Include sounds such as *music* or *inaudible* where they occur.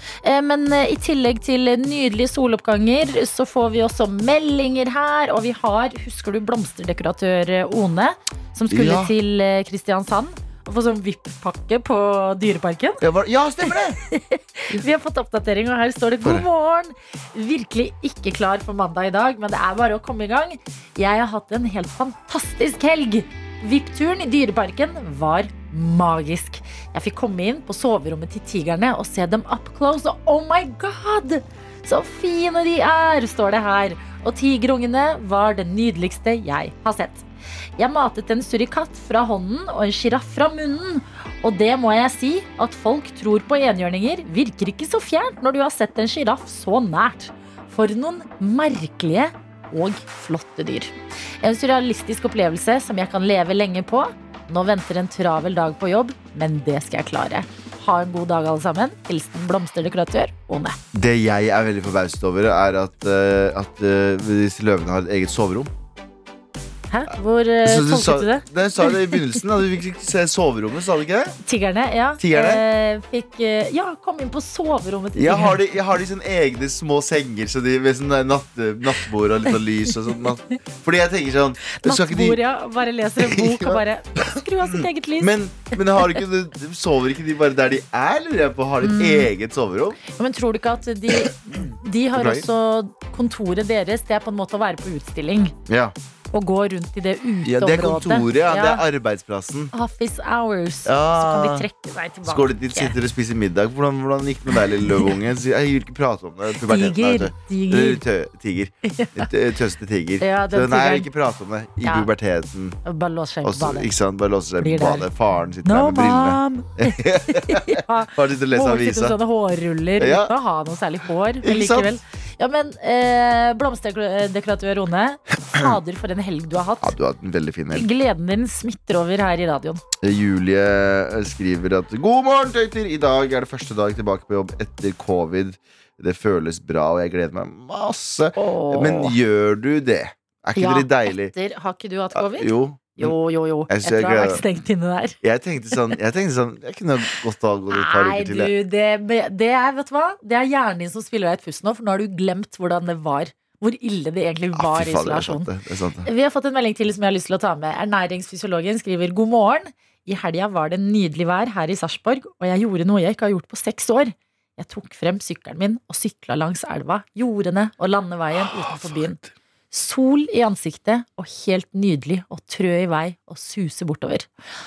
Eh, Men eh, i tillegg til nydelige soloppganger, så får vi også meldinger her. Og vi har, husker du blomsterdekoratør eh, One, som skulle Ja. til eh, Kristiansand? Og få sånn VIP-pakke på Dyreparken. Ja, hva- ja, stemmer det! *laughs* Vi har fått oppdatering, og her står det God morgen! Virkelig ikke klar for mandag i dag, men det er bare å komme i gang. Jeg har hatt en helt fantastisk helg. VIP-turen i Dyreparken var magisk. Jeg fikk komme inn på soverommet til tigrene og se dem up close, og oh my god! Så fine de er, står det her. Og tigerungene var det nydeligste jeg har sett. Jeg matet en surikatt fra hånden og en sjiraff fra munnen. Og det må jeg si, at folk tror på enhjørninger virker ikke så fjernt når du har sett en sjiraff så nært. For noen merkelige og flotte dyr. En surrealistisk opplevelse som jeg kan leve lenge på. Nå venter en travel dag på jobb, men det skal jeg klare. Ha en god dag, alle sammen. Hilsen blomsterdekoratør One. Det jeg er veldig forbauset over, er at, eh, at eh, disse løvene har et eget soverom. Hæ? Hvor eh, Så tolket sa, du det? Nei, jeg sa det i begynnelsen. at Du fikk ikke se soverommet, sa du ikke det? Tiggerne, ja. Tiggerne? Eh, fikk eh, Ja, kom inn på soverommet til Jeg har tiggerne. de, jeg har de sånne egne små senger så de, med sånn der natte, nattbord og litt av lys og sånn. natt- Fordi jeg tenker sånn skal ikke de- Nattbord, ja. Bare leser en bok og *laughs* Ja. bare skrur av sitt eget lys. Men, men har ikke, de- sover ikke de bare der de er, lurer jeg på? Har de Mm. et eget soverom? Ja, Men tror du ikke at de, de har Beklager. også kontoret deres Det er på en måte å være på utstilling Ja. og gå rundt i det uteområdet. det er kontoret, ja. Det er Ja. arbeidsplassen. Office hours. Så kan de Ja. trekke seg tilbake. Så går de dit, sitter og spiser middag. Hvordan, hvordan gikk det med deg, lille *laughs* løveunge? Sier, Jeg vil ikke prate om det. Puberteten er Tiger. tø- Eller Diger. tø *laughs* tiger. Tø- Tøste tiger. Ja, den Så nei, jeg tigeren. vil ikke prate om det i Ja. puberteten. Bare lås seg Og på så- badet. ikke sant, Bare låser seg Blir på der. badet. Faren sitter No, der med brillene. mom! ja. Faren sitter og leser Moren sitter sånn- med avisa. sånne hårruller Ja. uten å ha noe særlig hår. Men Ikke sant? likevel. Ja, men eh, blomsterdekoratør Rone, fader for en helg du har Ja, hatt. du har hatt en veldig fin helg. Gleden din smitter over her i radioen. Julie eh, skriver at God morgen, tøyter! I dag er det første dag tilbake på jobb etter covid. Det føles bra, og jeg gleder meg masse. Åh. Men gjør du det? Er ikke Ja, det litt deilig? Ah, etter Har ikke du hatt covid? Jo. Jo, jo, jo. Jeg Etter å ser ha ikke- vært stengt inne der. Jeg tenkte sånn Jeg, tenkte sånn, jeg kunne godt ha gått et par Nei, uker du, til. jeg. det, det er vet du hva? Det er hjernen din som spiller deg et puss nå, for nå har du glemt hvordan det var. Hvor ille det egentlig Ah, var fy i fader, det er sant isolasjon. det, det er sant det. Vi har fått en melding til som jeg har lyst til å ta med. Ernæringsfysiologen skriver god morgen. I helga var det nydelig vær her i Sarpsborg, og jeg gjorde noe jeg ikke har gjort på seks år. Jeg tok frem sykkelen min og sykla langs elva, jordene og landeveien Ah, utenfor byen. Sol i ansiktet og helt nydelig å trø i vei og suse bortover.